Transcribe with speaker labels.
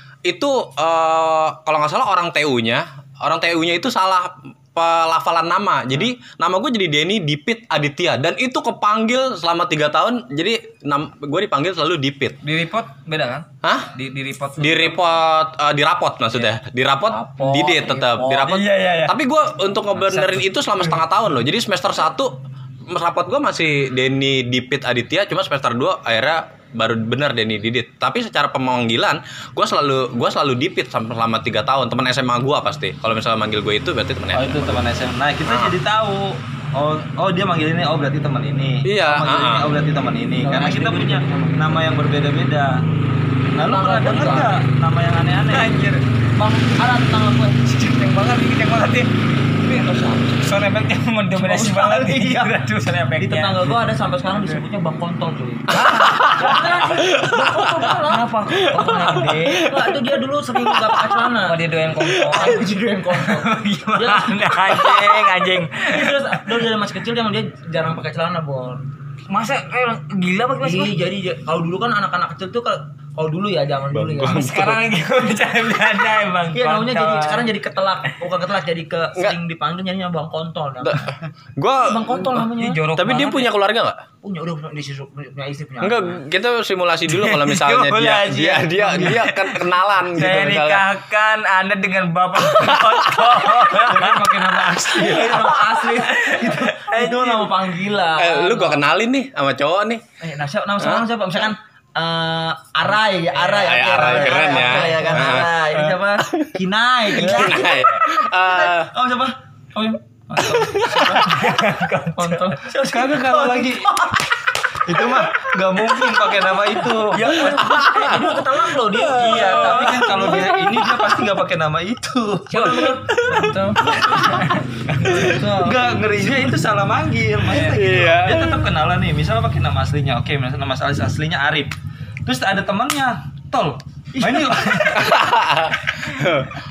Speaker 1: itu eh, kalau nggak salah orang TU-nya, orang TU-nya itu salah pelafalan nama. Jadi nama gue jadi Denny Dipit Aditya dan itu kepanggil selama tiga tahun. Jadi nam gue dipanggil selalu Dipit.
Speaker 2: Di report beda kan?
Speaker 1: Hah?
Speaker 2: Di di report.
Speaker 1: di report eh, di rapot maksudnya di rapot Didit tetap di rapot
Speaker 3: Iya, iya, iya.
Speaker 1: tapi gue untuk ngebenerin itu selama setengah tahun loh jadi semester 1 rapot gue masih Denny Dipit Aditya cuma semester 2 akhirnya baru bener Denny Didit tapi secara pemanggilan gue selalu gua selalu Dipit sampai selama 3 tahun teman SMA gue pasti kalau misalnya manggil gue itu berarti temen
Speaker 3: Oh itu teman SMA. Nah kita jadi tahu. Oh, oh dia manggil ini, oh berarti teman ini.
Speaker 1: Iya,
Speaker 3: Oh,
Speaker 1: ah,
Speaker 3: manggil ini,
Speaker 1: ah.
Speaker 3: oh berarti teman ini. Karena kita punya nama yang berbeda-beda. Nah, lu pernah denger nggak nama yang aneh-aneh?
Speaker 2: Anjir.
Speaker 4: Bang, ada tetangga gue
Speaker 2: Kenceng banget ini kenceng banget ya. Ini sound effect-nya mendominasi banget nih. Aduh, sound
Speaker 4: iya. Di
Speaker 2: effect-nya.
Speaker 4: tetangga gue ada sampai sekarang disebutnya Bang Kontol cuy Beneran, Bang Kontol beneran.
Speaker 2: Kenapa? Oh, malah gede.
Speaker 4: Enggak, itu dia dulu sering gak pakai celana
Speaker 2: Apa dia doyan kompor?
Speaker 4: Dia Jadian kontol Dia
Speaker 2: Gimana anjing anjing.
Speaker 4: dia terus dulu dari masih kecil dia dia jarang pakai celana Bon
Speaker 2: Masa kayak orang gila apa gimana sih?
Speaker 4: Iya, jadi j- kalau dulu kan anak-anak kecil tuh kalau kalau Oh dulu ya zaman dulu ya.
Speaker 2: Sekarang lagi bercanda-bercanda emang.
Speaker 4: Iya namanya jadi
Speaker 2: kontol.
Speaker 4: sekarang jadi ketelak, bukan ketelak jadi ke sering dipanggil jadinya Bang Kontol. namanya.
Speaker 1: Gua
Speaker 4: Bang Kontol namanya.
Speaker 2: Ini jorok
Speaker 1: tapi dia
Speaker 2: banget
Speaker 1: punya keluarga nggak?
Speaker 4: Punya udah punya istri, punya istri punya.
Speaker 1: Enggak, kita simulasi dulu kalau misalnya dia
Speaker 2: Simulasi.
Speaker 1: dia dia dia ken- kenalan
Speaker 2: ya.
Speaker 1: gitu
Speaker 2: Saya
Speaker 1: misalnya.
Speaker 2: nikahkan Anda dengan bapak kontol.
Speaker 3: pakai nama asli
Speaker 4: Nama asli. Itu, itu nama panggilan.
Speaker 1: Eh, lu gua kenalin nih sama cowok nih.
Speaker 4: Eh, nah, siapa, nama sekarang siapa? Misalkan eh Arai, ya, Arai,
Speaker 1: Eh,
Speaker 4: oke,
Speaker 1: Arai, keren ya.
Speaker 4: Arai, kan,
Speaker 1: Ah.
Speaker 4: Arai. Ini siapa? Kinai, Kinai.
Speaker 1: Nah, ya. Eh,
Speaker 3: oh siapa oh iya. Kontol. Kagak kalau lagi itu mah nggak mungkin pakai nama itu.
Speaker 4: Eh, Ini ketelak loh dia.
Speaker 3: Iya, tapi kan kalau dia ini dia pasti nggak pakai nama itu.
Speaker 4: Siapa namanya?
Speaker 3: Enggak, ngerinya itu salah manggil. Maksudnya gitu.
Speaker 1: Oh, Iya.
Speaker 3: Dia tetap kenalan nih. Misalnya pakai nama aslinya. Oke, misalnya nama asli aslinya Arif. Terus ada temannya, Tol.
Speaker 1: Nah,
Speaker 3: Main yuk.